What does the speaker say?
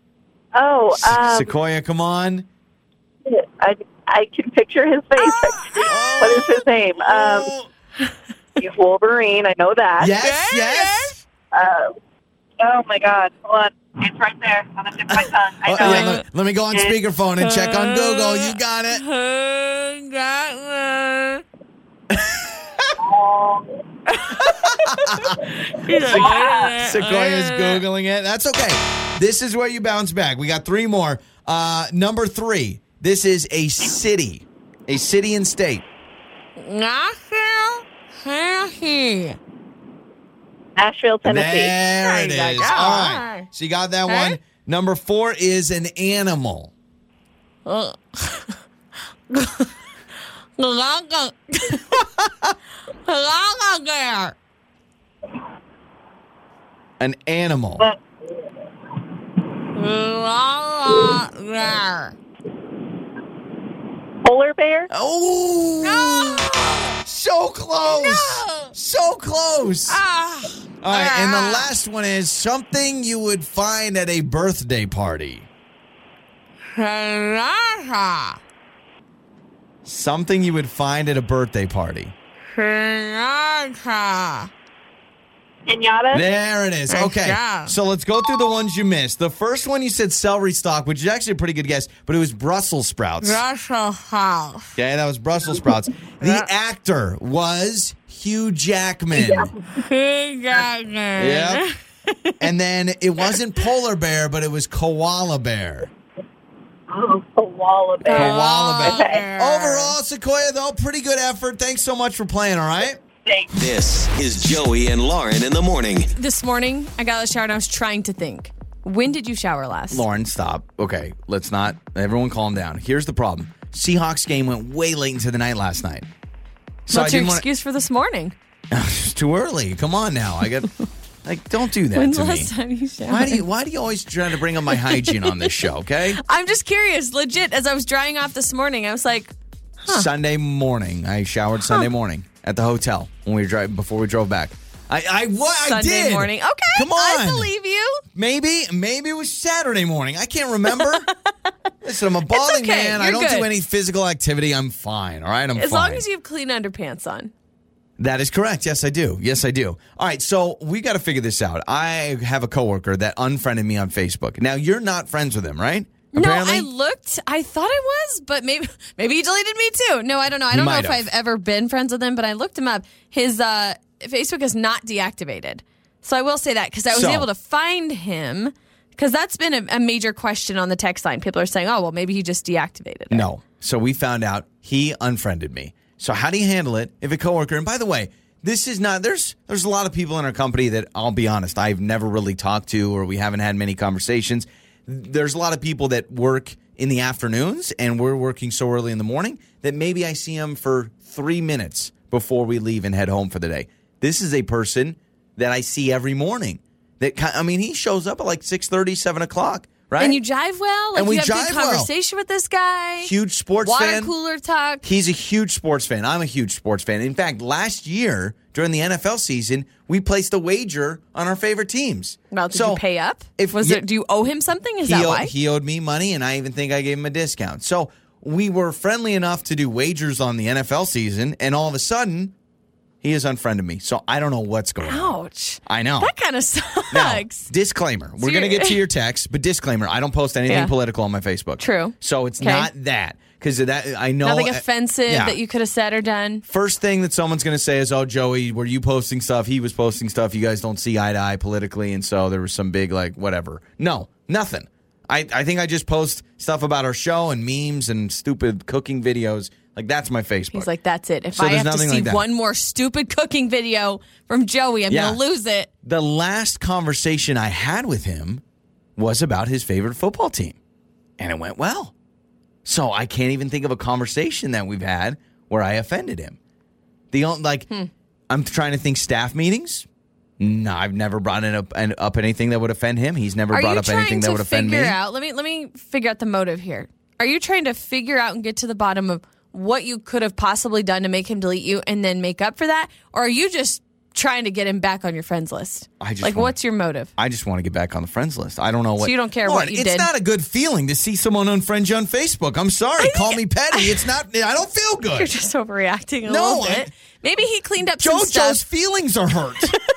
Oh, Se- um, Sequoia, come on. I, I can picture his face. what is his name? Um, Wolverine. I know that. yes, yes. Uh, oh, my God. Hold on. It's right there on the tip of my tongue. I Oh, know yeah, it. let, let me go on speakerphone and check on Google. You got it. Who that guy? Sequoia's googling it. That's okay. This is where you bounce back. We got three more. Uh, number three. This is a city, a city and state. Nashville, Tennessee. Nashville, Tennessee. There it There you is. go. All right. So you got that Okay. one. Number four is an animal. Uh, Longer, longer there. An animal. Longer there. Polar bear? Oh, so close. No. So close. Ah, All right. And the Ah. last one is something you would find at a birthday party. Sonata, Something you would find at a birthday party. sonata. Pinata? There it is. Nice Okay. job. So let's go through the ones you missed. The first one you said celery stalk, which is actually a pretty good guess, but it was Brussels sprouts. Okay, Russell House. that was Brussels sprouts. The actor was Hugh Jackman. He got Yep. and then it wasn't polar bear, but it was koala bear. Oh, koala bear. Koala bear. Okay. Overall, Sequoia, though, pretty good effort. Thanks so much for playing, all right? Thanks. This is Joey and Lauren in the morning. This morning, I got out of the shower and I was trying to think. When did you shower last? Lauren, stop. Okay, let's not. Everyone calm down. Here's the problem Seahawks game went way late into the night last night. So What's I your didn't wanna- excuse for this morning? It's too early. Come on now. I got like don't do that When's to the me. last time you showered? Why do you why do you always try to bring up my hygiene on this show, okay? I'm just curious, legit. As I was drying off this morning, I was like, Sunday morning. I showered Sunday morning at the hotel when we were driving before we drove back. I I what I Sunday did. morning. Okay, Come on. I believe you. Maybe maybe it was Saturday morning. I can't remember. Listen, I'm a balding okay. man. I You're don't do good. any physical activity. I'm fine. All right, I'm As fine. long as you have clean underpants on. That is correct. Yes, I do. Yes, I do. All right, so we got to figure this out. I have a coworker that unfriended me on Facebook. Now you're not friends with him, right? Apparently, No, I looked. I thought I was, but maybe maybe he deleted me too. No, I don't know. I don't know might if have. I've ever been friends with him, but I looked him up. His uh Facebook is not deactivated. So I will say that because I was So- able to find him because that's been a, a major question on the text line. People are saying, oh, well, maybe he just deactivated it. No. So we found out he unfriended me. So how do you handle it if a coworker? And by the way, this is not there's there's a lot of people in our company that I'll be honest, I've never really talked to or we haven't had many conversations. There's a lot of people that work in the afternoons and we're working so early in the morning that maybe I see them for 3 minutes before we leave and head home for the day. This is a person that I see every morning. That ki- I mean, he shows up at like 6:30, 7 o'clock, right? And you jive well. Like And we you have jive good well. conversation with this guy. huge sports Water fan. cooler talk. He's a huge sports fan. I'm a huge sports fan. In fact, last year during the NFL season, we placed a wager on our favorite teams. Well, did so you pay up? if- was yeah. there, do you owe him something? Is He, that owe- why? he owed me money, and I even think I gave him a discount. So we were friendly enough to do wagers on the NFL season, and all of a sudden, he has unfriended me. So I don't know what's going on. Ouch. I know. That kind of Now, sucks. disclaimer. We're you're- going to get to your text, but disclaimer, I don't post anything Yeah. political on my Facebook. True. So it's Okay. not that. Because that I know Nothing uh, offensive yeah. that you could have said or done. First thing that someone's going to say is, "Oh, Joey, were you posting stuff? He was posting stuff. You guys don't see eye to eye politically, and so there was some big like whatever." No, nothing. I I think I just post stuff about our show and memes and stupid cooking videos. Like that's my Facebook. He's like, that's it. If So I there's have to nothing see like that. one more stupid cooking video from Joey, I'm Yeah. going to lose it. the last conversation I had with him was about his favorite football team, and it went well. So I can't even think of a conversation that we've had where I offended him. The only like, Hmm. I'm trying to think staff meetings. No, I've never brought it up and up anything that would offend him. He's never Are brought you up trying anything to that would offend me. figure out? Let me let me figure out the motive here. Are you trying to figure out and get to the bottom of what you could have possibly done to make him delete you and then make up for that, or are you just trying to get him back on your friends list? I just like, wanna- what's your motive? I just want to get back on the friends list. I don't know what. you don't care what Lauren, you it's did. not a good feeling to see someone unfriend you on Facebook. I'm sorry. Call me petty. It's not. I don't feel good. You're just overreacting a No, little I- bit. Maybe he cleaned up some JoJo's stuff. feelings are hurt.